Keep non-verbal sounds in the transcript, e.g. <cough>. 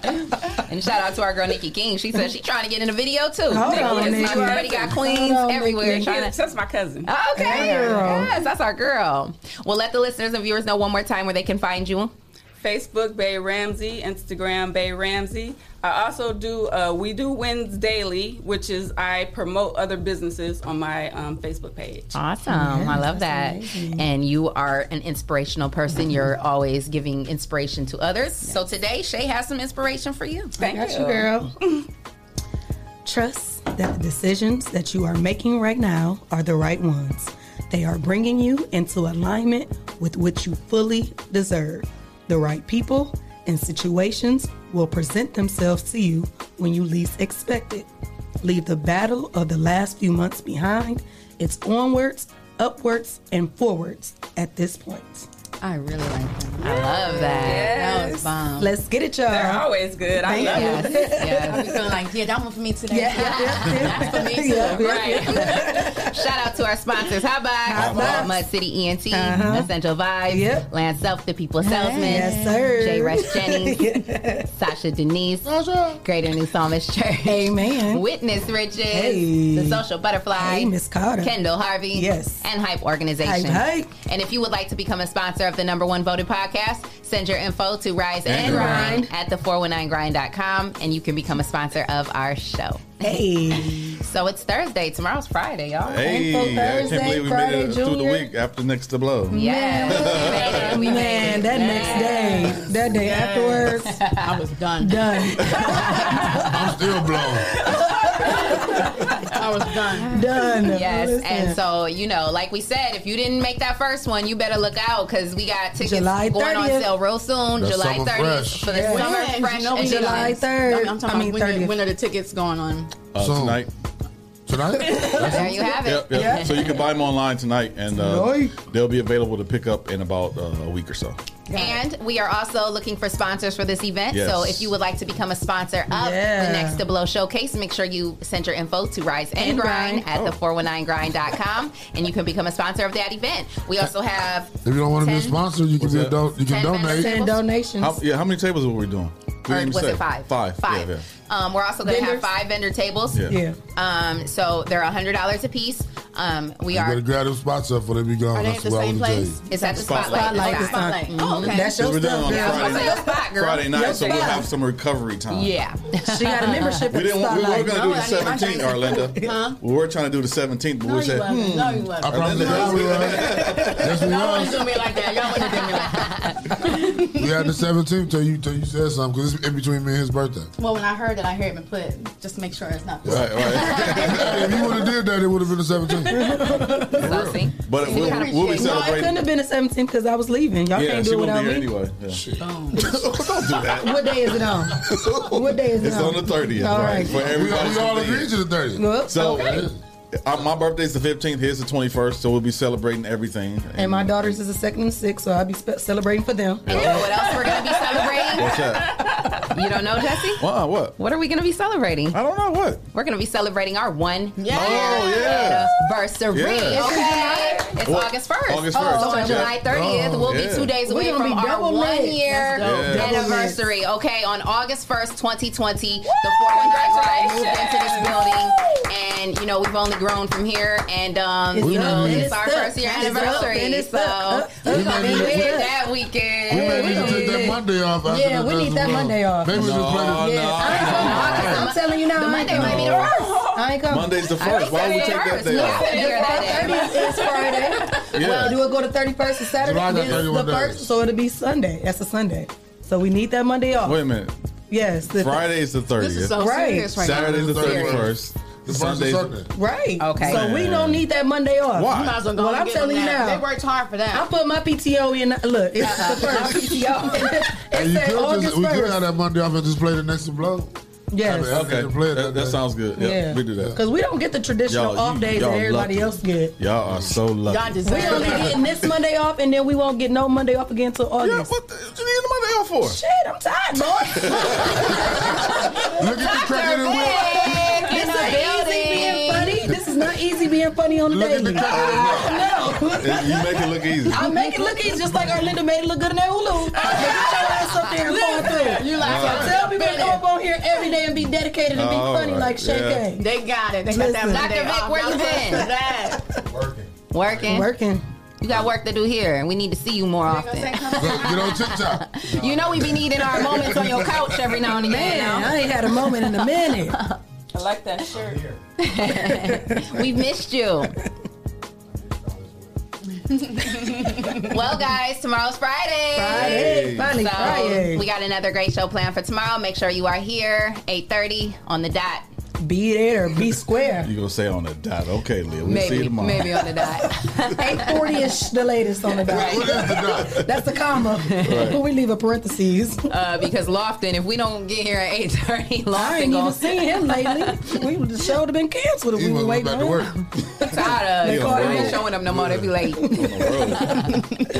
And shout out to our girl Nikki King. She said she trying to get in a video too. Hold Nikki, on, is- Nikki. we already got queens Hold on, everywhere Nikki. trying to. That's my cousin. Okay, Girl. yes, that's our girl. Well, let the listeners and viewers know one more time where they can find you. Facebook Bay Ramsey, Instagram Bay Ramsey. I also do uh, we do wins daily, which is I promote other businesses on my um, Facebook page. Awesome. I love that. And you are an inspirational person. You're always giving inspiration to others. <laughs> So today, Shay has some inspiration for you. Thank got you, girl. <laughs> Trust that the decisions that you are making right now are the right ones. They are bringing you into alignment with what you fully deserve. The right people and situations will present themselves to you when you least expect it. Leave the battle of the last few months behind. It's onwards, upwards, and forwards at this point. I really like that. I love that. That was bomb. Let's get it, y'all. They're always good. I love <laughs> yes, it. <laughs> yes. I'm feeling like, yeah, that one for me today. Yeah, <laughs> That's for me too. Right. <laughs> Shout out to our sponsors. How about Mud City ENT, Essential Vibes, Land Self, The People Salesman, Uh-huh. Yes, sir. <laughs> J. Rush Jennings, Sasha Denise, Greater New Psalmist Church, Amen. Witness Riches, Hey. The Social Butterfly, Hey, Miss Carter. Kendall Harvey, Yes. and Hype Organization. Hype, And if you would like to become a sponsor of the number one voted podcast, send your info to Rise and, And grind, at the419grind.com and you can become a sponsor of our show. Hey. So it's Thursday. Tomorrow's Friday, y'all. Hey, I can't believe we made it through the week after next to blow. Yeah. Man, that next day, that day afterwards, I was <laughs> done. Done. I'm still blown. I was <laughs> done. Done. Yes, Listen. and so you know, like we said, if you didn't make that first one, you better look out because we got tickets July going on 30th. sale real soon, The July summer fresh. thirtieth for the Yeah. summer When? fresh. You know and when July July. I'm, I'm talking about when, are, when are the tickets going on? Uh, tonight. <laughs> Tonight? There you have it. Yep, yep. So you can buy them online tonight, and uh, they'll be available to pick up in about uh, a week or so. And we are also looking for sponsors for this event. Yes. So if you would like to become a sponsor of the Next to Blow Showcase, make sure you send your info to Rise and, And Grind, Grind. at Oh. the419grind.com and you can become a sponsor of that event. We also have If you don't want to be a sponsor, you can What's be a that? don- you can Ten donate. minutes. Ten donations. How, yeah, how many tables were we doing? Or didn't even was it say. five? Five. Five. Yeah, yeah. Um, we're also going to have five vendor tables. Yeah. Yeah. Um, so they're hundred dollars a piece. Um, we you are. better grab them spots up before they be gone. Are they That's at the what I same was gonna place? tell you. It's at the Spotlight. Spotlight It's this time. Mm-hmm. Spotlight. Oh, okay. That's your We're doing stuff, on girl. Friday, Your spot, girl. Friday night, Your so we'll spot. have some recovery time. Yeah. <laughs> She got a membership. We didn't. We were going to do the No, I need my 17th, drink. Orlando. <laughs> Huh? We were trying to do the 17th, but No, we you said, wasn't. hmm. No, you wasn't. I promise you, we Y'all wouldn't do me like that. Y'all wouldn't do me like that. We had the 17th till you till you said something because it's in between me and his birthday. Well, when I heard it, I heard it been put. Just make sure it's not. Right, right. <laughs> if you would have did that, it would have been <laughs> the 17th. But See, we'll- we we'll be No, it celebrating- couldn't have been the 17th because I was leaving. Y'all yeah, can't she do it won't without be here me. anyway. Yeah. Boom. <laughs> <laughs> Don't do that. What day is it on? <laughs> What day is it It's on the 30th. Oh, All right. right. For everybody We- we all to be agreed here. to the 30th. Well, So, okay. uh, my birthday's the 15th. Here's the 21st. So, we'll be celebrating everything. And my daughter's is a second and sixth, so I'll be spe- celebrating for them. You know what else we're going to be celebrating? What's that? You Oh, don't know, Jesse? Wow, what? What are we going to be celebrating? I don't know what. We're going to be celebrating our one year Oh, yeah. anniversary. Yeah. Okay. It's Well, August 1st. August 1st. So on Yeah. July 30th, we'll Oh, be two yeah. days We're away gonna from be our double one lit. year Let's go. Yeah. Double lit. anniversary. Okay. On August 1st, 2020, the 419 Grind moved into this building. And, you know, we've only grown from here. And, um, It's you know, up, and it's it's our up, first year and it's up, and anniversary. it's So up, Uh, we're We going may to be need to lit take- that weekend. We may need to take that Monday off. After Yeah, that we need as that well. Monday off. Maybe we just play No, this. no, Yeah, I'm telling you now. The I Monday ain't might be the coming. first. I ain't coming. Monday's the first. Why would we take that day off? It's Friday. Yeah. Well, do it go to 31st and Saturday? July got Then it's 31 the first, so it'll be Sunday. That's a Sunday. So we need that Monday off. Wait a minute. Yes. the- Friday is the 30th. so Right. serious right now. Saturday's the This is serious. 31st. The first is Sunday's Sunday. Right. Okay. So we don't need that Monday off. Why? You might as well go well, and I'm get telling them you that. now. They worked hard for that. I put my PTO in. Look, it's Uh-uh. the first PTO. And <laughs> it you said could August just, we could first. have that Monday off and just play the next blow. Yes. I mean, I Okay. can play it That, that sounds good. Yeah, Yeah. we do that. Because we don't get the traditional Y'all- you- off days y'all that everybody lucky. else get. Y'all are so lucky. We only getting this Monday off, and then we won't get no Monday off again till August. what the, you need the Monday off for? Shit, I'm tired, Lord. Look at the crack in the whip. This is not easy being funny. This is not easy being being funny on the Look at daily. the camera. no. <laughs> You make it look <laughs> easy. I make it look easy, just like Orlando made it look good in that Hulu. <laughs> Get your ass up there and fall Listen, through. you Uh, like so it. tell people to <laughs> come up on here every day and be dedicated and be All funny right, like Shay yeah. K. They got it. They got that Dr. Vic, where <laughs> you been? Working. Working. You got work to do here, and we need to see you more often. Get on TikTok. You know we be needing our moments on your couch every now and again. Man, you know? I ain't had a moment in a <laughs> minute. I like that shirt. We've missed you. well, guys, tomorrow's Friday. Friday. Finally so Friday. We got another great show planned for tomorrow. Make sure you are here, 8.30 on the dot. Be there, be square. You gonna say on the dot? Okay, Leah. We'll see you tomorrow. on the dot. <laughs> 840 ish, the latest on the dot. <laughs> That's the comma. But we leave a parentheses. Uh, because Lofton, if we don't get here at 8.30, Lofton I ain't gonna even seen him lately. <laughs> We would the show would have been canceled if we were waiting on him. tired of He it. on the They ain't road. showing up no more. They be <laughs> late.